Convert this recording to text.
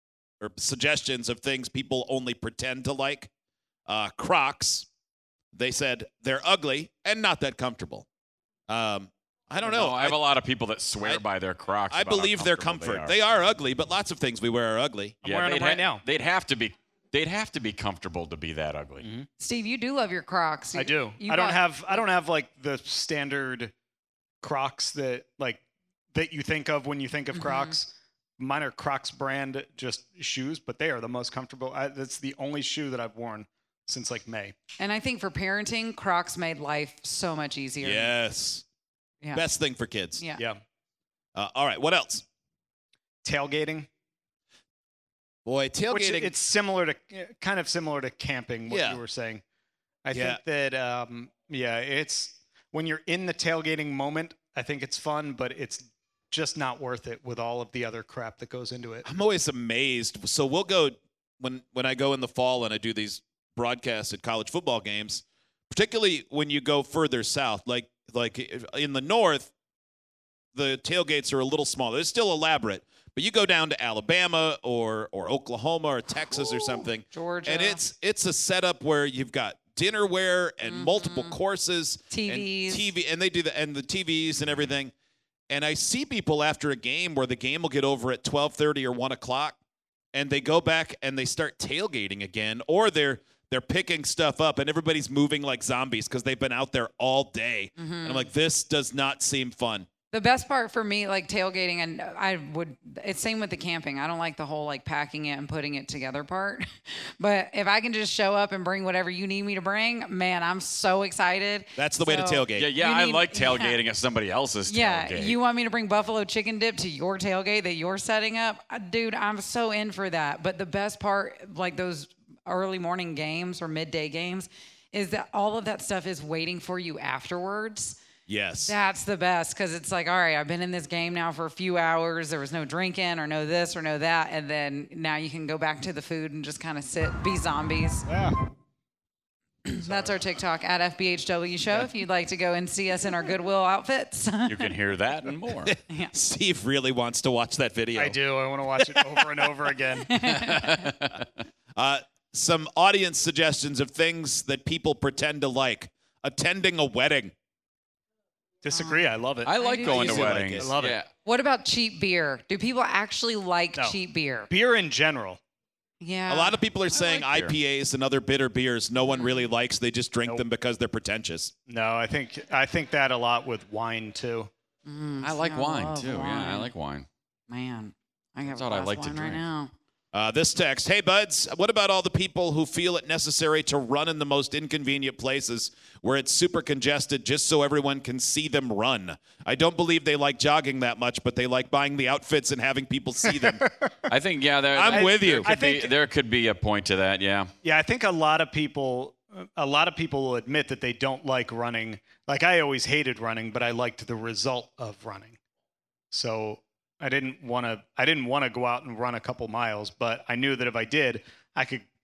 or suggestions of things people only pretend to like. Uh, Crocs, they said they're ugly and not that comfortable. Um, I don't know. I have a lot of people that swear I- by their Crocs. I about how believe their comfortable comfort. They are. are. ugly, but lots of things we wear are ugly. I'm wearing they'd them right now. They'd have to be. They'd have to be comfortable to be that ugly. Mm-hmm. Steve, you do love your Crocs. I You- do. you I don't bought- have I don't have like the standard Crocs that like that you think of when you think of Crocs. mine are Crocs brand just shoes, but they are the most comfortable. I, that's the only shoe that I've worn since like May. And I think for parenting, Crocs made life so much easier. Yes. Yeah. Best thing for kids. Yeah. Yeah. Uh, all right. What else? Tailgating, Boy, tailgating. which it's similar to, eh, kind of similar to camping, what Yeah. you were saying. I Yeah. think that, um, yeah, it's when you're in the tailgating moment, I think it's fun, but it's just not worth it with all of the other crap that goes into it. I'm always amazed. So we'll go when when I go in the fall and I do these broadcasts at college football games, particularly when you go further south, like like in the north, the tailgates are a little smaller. They're still elaborate, but you go down to Alabama or or Oklahoma or Texas or something, Georgia. and it's it's a setup where you've got dinnerware and multiple courses TVs. and TV and they do the and the TVs and everything. And I see people after a game where the game will get over at twelve thirty or one o'clock, and they go back and they start tailgating again, or they're they're picking stuff up and everybody's moving like zombies because they've been out there all day. And I'm like, this does not seem fun. The best part for me, like tailgating, and I would, it's same with the camping. I don't like the whole like packing it and putting it together part. but if I can just show up and bring whatever you need me to bring, man, I'm so excited. That's the way to So- tailgate. Yeah, yeah, You I need- like yeah. tailgating at somebody else's tailgate. Yeah, you want me to bring buffalo chicken dip to your tailgate that you're setting up? Uh, Dude, I'm so in for that. But the best part, like those early morning games or midday games, is that all of that stuff is waiting for you afterwards. Yes. That's the best because it's like, all right, I've been in this game now for a few hours. There was no drinking or no this or no that. And then now you can go back to the food and just kind of sit, be zombies. Yeah. That's our TikTok at FBHW show if you'd like to go and see us in our Goodwill outfits. You can hear that and more. Steve really wants to watch that video. I do. I want to watch it over and over again. Uh, some audience suggestions of things that people pretend to like. Attending a wedding. Disagree. I love it. I like do going to too. I like weddings. it. Love it. yeah. what about cheap beer? Do people actually like No. cheap beer? Beer in general. Yeah. A lot of people are saying like IPAs and other bitter beers no one really likes. They just drink them because they're pretentious. No, I think I think that a lot with wine too. I like Mm, I wine love too. Yeah, I wine. like wine. Man, I have That's a what I glass of like to wine drink. right now. Uh, this text Hey, buds, what about all the people who feel it necessary to run in the most inconvenient places where it's super congested just so everyone can see them run? I don't believe they like jogging that much, but they like buying the outfits and having people see them. I think yeah. There, I'm there with you. Could I be, think- there could be a point to that. Yeah. Yeah, I think a lot of people a lot of people will admit that they don't like running. Like I always hated running, but I liked the result of running. So I didn't want to I didn't want to go out and run a couple miles, but I knew that if I did, I could